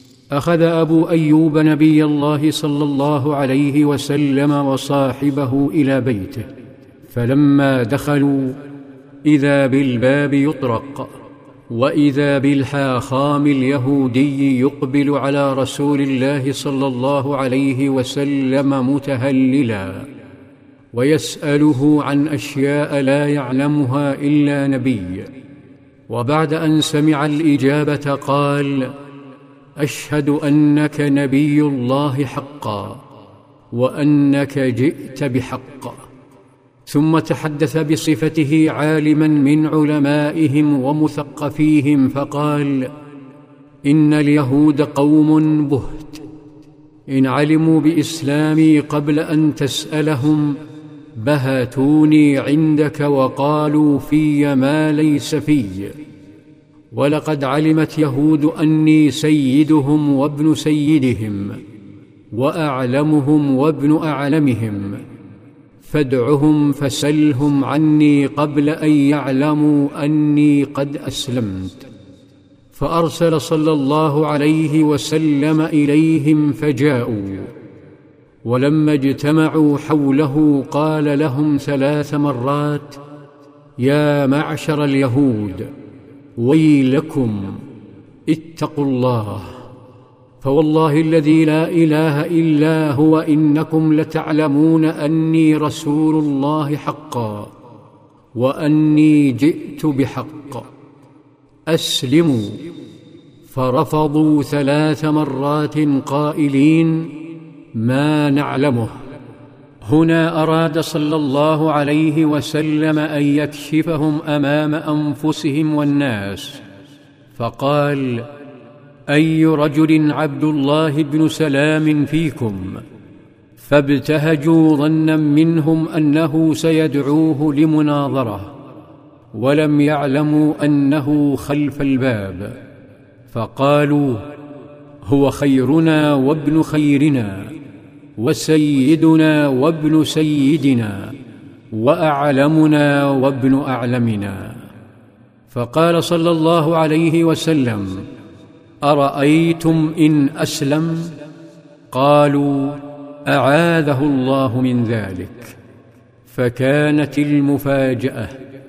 أخذ أبو أيوب نبي الله صلى الله عليه وسلم وصاحبه إلى بيته فلما دخلوا إذا بالباب يطرق وإذا بالحاخام اليهودي يقبل على رسول الله صلى الله عليه وسلم متهللا ويسأله عن أشياء لا يعلمها إلا نبي. وبعد أن سمع الإجابة قال أشهد أنك نبي الله حقا وأنك جئت بحق. ثم تحدث بصفته عالما من علمائهم ومثقفيهم فقال إن اليهود قوم بهت. إن علموا بإسلامي قبل أن تسألهم بهتوني عندك وقالوا في ما ليس في ولقد علمت يهود اني سيدهم وابن سيدهم واعلمهم وابن اعلمهم فادعهم فسلهم عني قبل ان يعلموا اني قد اسلمت فارسل صلى الله عليه وسلم اليهم فجاءوا ولما اجتمعوا حوله قال لهم ثلاث مرات يا معشر اليهود ويلكم اتقوا الله فوالله الذي لا إله إلا هو إنكم لتعلمون أني رسول الله حقا وأني جئت بحق. أسلموا. فرفضوا ثلاث مرات قائلين ما نعلمه. هنا أراد صلى الله عليه وسلم أن يكشفهم أمام أنفسهم والناس فقال أي رجل عبد الله بن سلام فيكم؟ فابتهجوا ظنا منهم أنه سيدعوه لمناظرة ولم يعلموا أنه خلف الباب فقالوا هو خيرنا وابن خيرنا. وسيدنا وابن سيدنا وأعلمنا وابن أعلمنا. فقال صلى الله عليه وسلم أرأيتم إن أسلم؟ قالوا أعاذه الله من ذلك. فكانت المفاجأة.